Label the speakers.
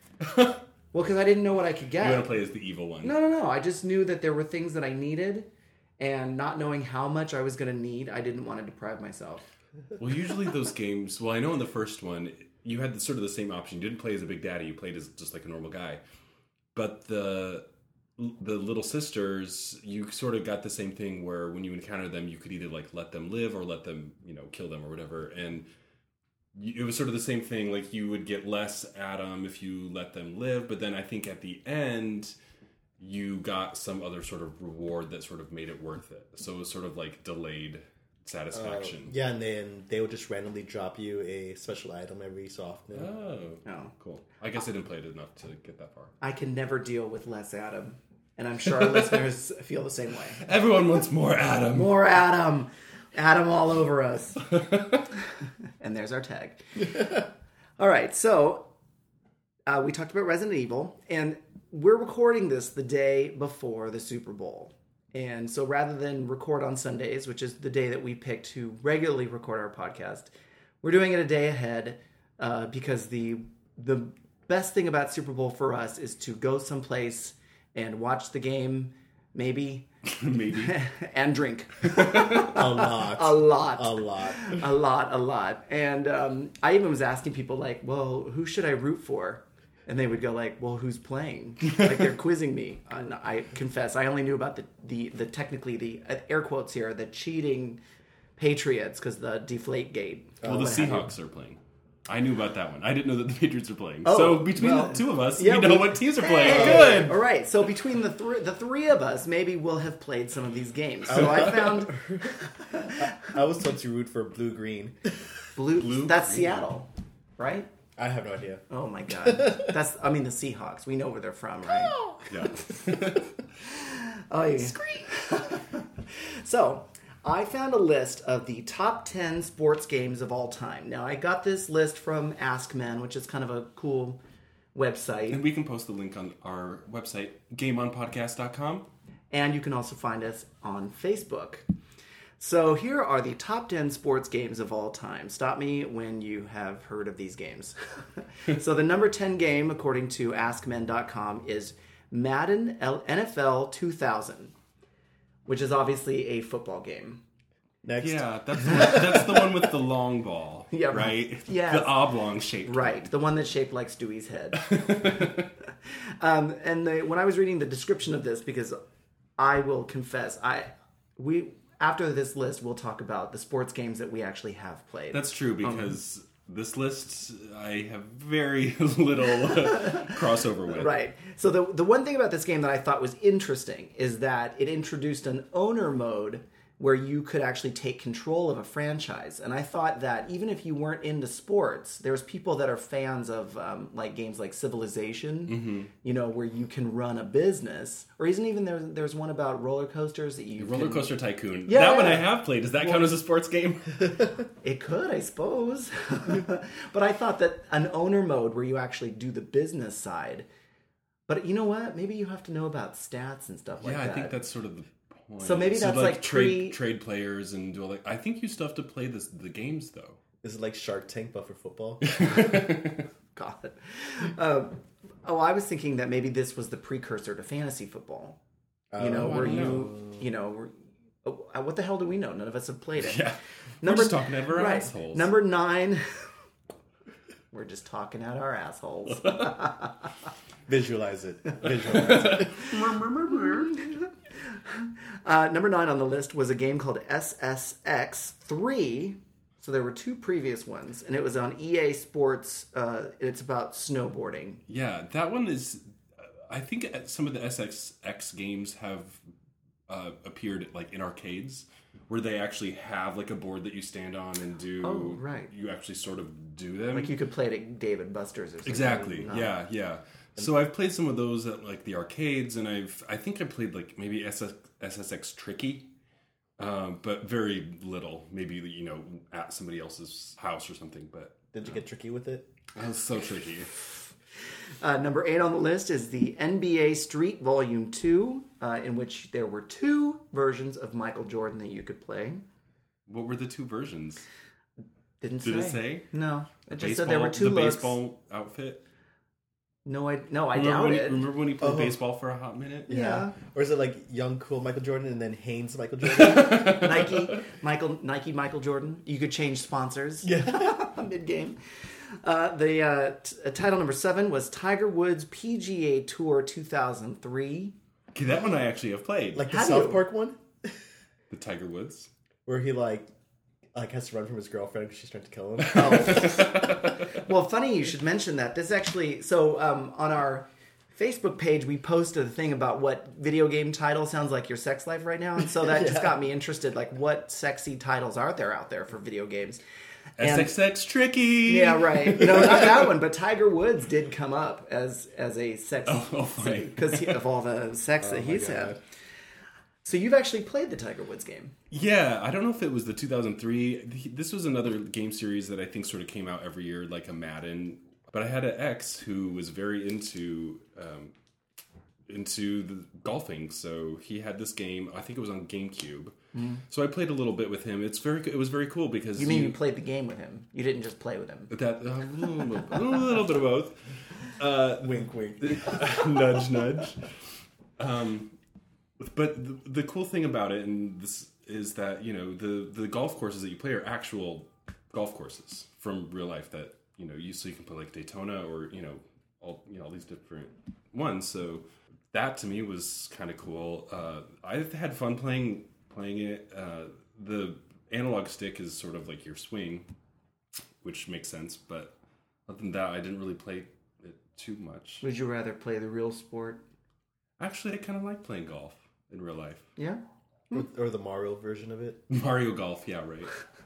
Speaker 1: well, because I didn't know what I could get.
Speaker 2: You want to play as the evil one?
Speaker 1: No, no, no. I just knew that there were things that I needed, and not knowing how much I was going to need, I didn't want to deprive myself.
Speaker 2: Well, usually those games. Well, I know in the first one you had the, sort of the same option. You didn't play as a big daddy. You played as just like a normal guy. But the the little sisters, you sort of got the same thing where when you encountered them, you could either like let them live or let them you know kill them or whatever. And you, it was sort of the same thing. Like you would get less Adam if you let them live. But then I think at the end. You got some other sort of reward that sort of made it worth it. So it was sort of like delayed satisfaction.
Speaker 3: Um, Yeah, and then they would just randomly drop you a special item every so often.
Speaker 2: Oh,
Speaker 1: No.
Speaker 2: cool. I guess I didn't play it enough to get that far.
Speaker 1: I can never deal with less Adam. And I'm sure our listeners feel the same way.
Speaker 2: Everyone wants more Adam.
Speaker 1: More Adam. Adam all over us. and there's our tag. all right, so uh, we talked about Resident Evil, and we're recording this the day before the Super Bowl. And so rather than record on Sundays, which is the day that we picked to regularly record our podcast, we're doing it a day ahead uh, because the the best thing about Super Bowl for us is to go someplace and watch the game, maybe,
Speaker 2: Maybe.
Speaker 1: and drink
Speaker 3: A lot.
Speaker 1: a lot
Speaker 3: a lot.
Speaker 1: a lot, a lot. And um, I even was asking people like, "Well, who should I root for?" And they would go like, "Well, who's playing?" like they're quizzing me. And I confess, I only knew about the the, the technically the uh, air quotes here the cheating Patriots because the Deflate Gate.
Speaker 2: Well, Oh, the Seahawks are playing. I knew about that one. I didn't know that the Patriots are playing. so between
Speaker 1: Oh, well,
Speaker 2: the two of us,
Speaker 1: yeah,
Speaker 2: we know
Speaker 1: we-
Speaker 2: what teams are playing.
Speaker 1: Hey!
Speaker 2: Good.
Speaker 1: All right. So between the three the three of us, maybe we'll have played some of these games. So I found
Speaker 3: I was told to root for blue green.
Speaker 1: blue.
Speaker 2: Blue?
Speaker 1: that's Seattle, right?
Speaker 3: I have no idea.
Speaker 1: Oh my god. That's I mean the Seahawks. We know where they're from, right?
Speaker 2: Yeah.
Speaker 1: Oh, yeah. so, I found a list of the top 10 sports games of all time. Now, I got this list from Ask Men, which is kind of a cool website.
Speaker 2: And we can post the link on our website, gameonpodcast.com.
Speaker 1: And you can also find us on Facebook. So, here are the top 10 sports games of all time. Stop me when you have heard of these games. so, the number 10 game, according to AskMen.com, is Madden L- NFL 2000, which is obviously a football game.
Speaker 3: Next.
Speaker 2: Yeah, that's the one, that's the one with the long ball.
Speaker 1: Yeah,
Speaker 2: Right?
Speaker 1: yes.
Speaker 2: The oblong shape.
Speaker 1: Right, the one that's shaped like Stewie's head. um, and the, when I was reading the description of this, because I will confess, I we after this list we'll talk about the sports games that we actually have played.
Speaker 2: That's true
Speaker 1: Uh-huh.
Speaker 2: because this list I have very little uh, crossover with.
Speaker 1: right. So the the one thing about this game that I thought was interesting is that it introduced an owner mode where you could actually take control of a franchise. And I thought that even if you weren't into sports, there's people that are fans of um, like games like Civilization,
Speaker 2: Mm-hmm.
Speaker 1: you know, where you can run a business. Or isn't even there? There's one about roller coasters that you
Speaker 2: Roller
Speaker 1: can-
Speaker 2: Coaster Tycoon.
Speaker 1: Yeah,
Speaker 2: that
Speaker 1: yeah,
Speaker 2: one I
Speaker 1: yeah.
Speaker 2: have played. Does that count as a sports game?
Speaker 1: It could, I suppose. but I thought that an owner mode where you actually do the business side. But you know what? Maybe you have to know about stats and stuff like
Speaker 2: yeah, I
Speaker 1: that.
Speaker 2: think that's sort of the point.
Speaker 1: So maybe that's, like, pre-
Speaker 2: trade trade players and do all like. I think you still have to play this, the games though.
Speaker 3: Is it like Shark Tank but for football?
Speaker 1: God. Um, oh, I was thinking that maybe this was the precursor to fantasy football. You know,
Speaker 2: Oh, I
Speaker 1: where
Speaker 2: don't
Speaker 1: you,
Speaker 2: know.
Speaker 1: you know, where, oh, uh, what the hell do we know? None of us have played it.
Speaker 2: Yeah, we're just talking out of our
Speaker 1: right.
Speaker 2: assholes.
Speaker 1: Number nine. we're just talking out our assholes.
Speaker 3: Visualize it. Visualize it.
Speaker 1: Uh, number nine on the list was a game called SSX three. So there were two previous ones, and it E was on EA Sports. Uh, and it's about snowboarding.
Speaker 2: yeah, that one is. uh, I think at- some of the SXX games have uh, appeared like in arcades where they actually have like a board that you stand on and do.
Speaker 1: Oh, right.
Speaker 2: You actually sort of do them.
Speaker 1: Like you could play it at David Buster's or something.
Speaker 2: Exactly.
Speaker 1: No.
Speaker 2: Yeah, yeah. So I've played some of those at like the arcades, and I've I think I played like maybe SS, SSX Tricky, um, but very little. Maybe you know at somebody else's house or something. But
Speaker 3: Did you get tricky with it?
Speaker 2: that was so tricky.
Speaker 1: Uh, number eight on the list is the NBA Street Volume 2, uh, in which there were two versions of Michael Jordan that you could play.
Speaker 2: What were the two versions?
Speaker 1: Didn't
Speaker 2: Did it say?
Speaker 1: No. It just said there were two
Speaker 2: the
Speaker 1: looks.
Speaker 2: baseball outfit.
Speaker 1: No, I, no, I
Speaker 2: Remember
Speaker 1: doubt
Speaker 2: when, he-
Speaker 1: it. Uh-huh.
Speaker 2: remember when he played baseball for a hot minute?
Speaker 1: Yeah.
Speaker 3: Or is it like young, cool Michael Jordan and then Haynes Michael Jordan?
Speaker 1: Nike, Michael, Nike, Michael Jordan. You could change sponsors. Yeah, mid game. Uh, the uh, t- uh, title number seven was Tiger Woods PGA Tour 2003.
Speaker 2: Okay, that one I actually have played.
Speaker 3: like the
Speaker 1: How do
Speaker 3: South
Speaker 1: you-
Speaker 3: Park one?
Speaker 2: the Tiger Woods.
Speaker 3: Where he like like has to run from his girlfriend because she's trying to kill him. Oh,
Speaker 1: Well, funny you should mention that. This actually, so um, on our Facebook page, we posted a thing about what video game title sounds like your sex life right now, and so that just got me interested. Like, what sexy titles are there out there for video games? And-
Speaker 2: SXX Tricky.
Speaker 1: Yeah, right. No, not that one, but Tiger Woods did come up as as a sex
Speaker 2: Oh, funny.
Speaker 1: because of all the sex that he's had. So you've actually played the Tiger Woods game.
Speaker 2: Yeah, I don't know if it was the 2003. Th- This was another game series that I think sort of came out every year, like a Madden. But I had an ex who was very into um, into the golfing, so he had this game. I think it was on GameCube. So I played a little bit with him. It's very it was very cool because
Speaker 1: Mm. You mean
Speaker 2: he-
Speaker 1: you played the game with him? You didn't just play with him.
Speaker 2: that uh, a little- a little bit of both. Uh,
Speaker 3: wink, wink.
Speaker 2: nudge, nudge. Um, but the, the cool thing about it, and this is that you know the the golf courses that you play are actual golf courses from real life that you know you so you can play like Daytona or you know all you know all these different ones. So that to me was kind of cool. Uh, I've had fun playing playing it. Uh, the analog stick is sort of like your swing, which makes sense. But other than that, I didn't really play it too much.
Speaker 1: Would you rather play the real sport?
Speaker 2: Actually, I kind of like playing golf in real life.
Speaker 1: Yeah.
Speaker 3: Or, or the Mario version of it.
Speaker 2: Mario Golf, yeah, right.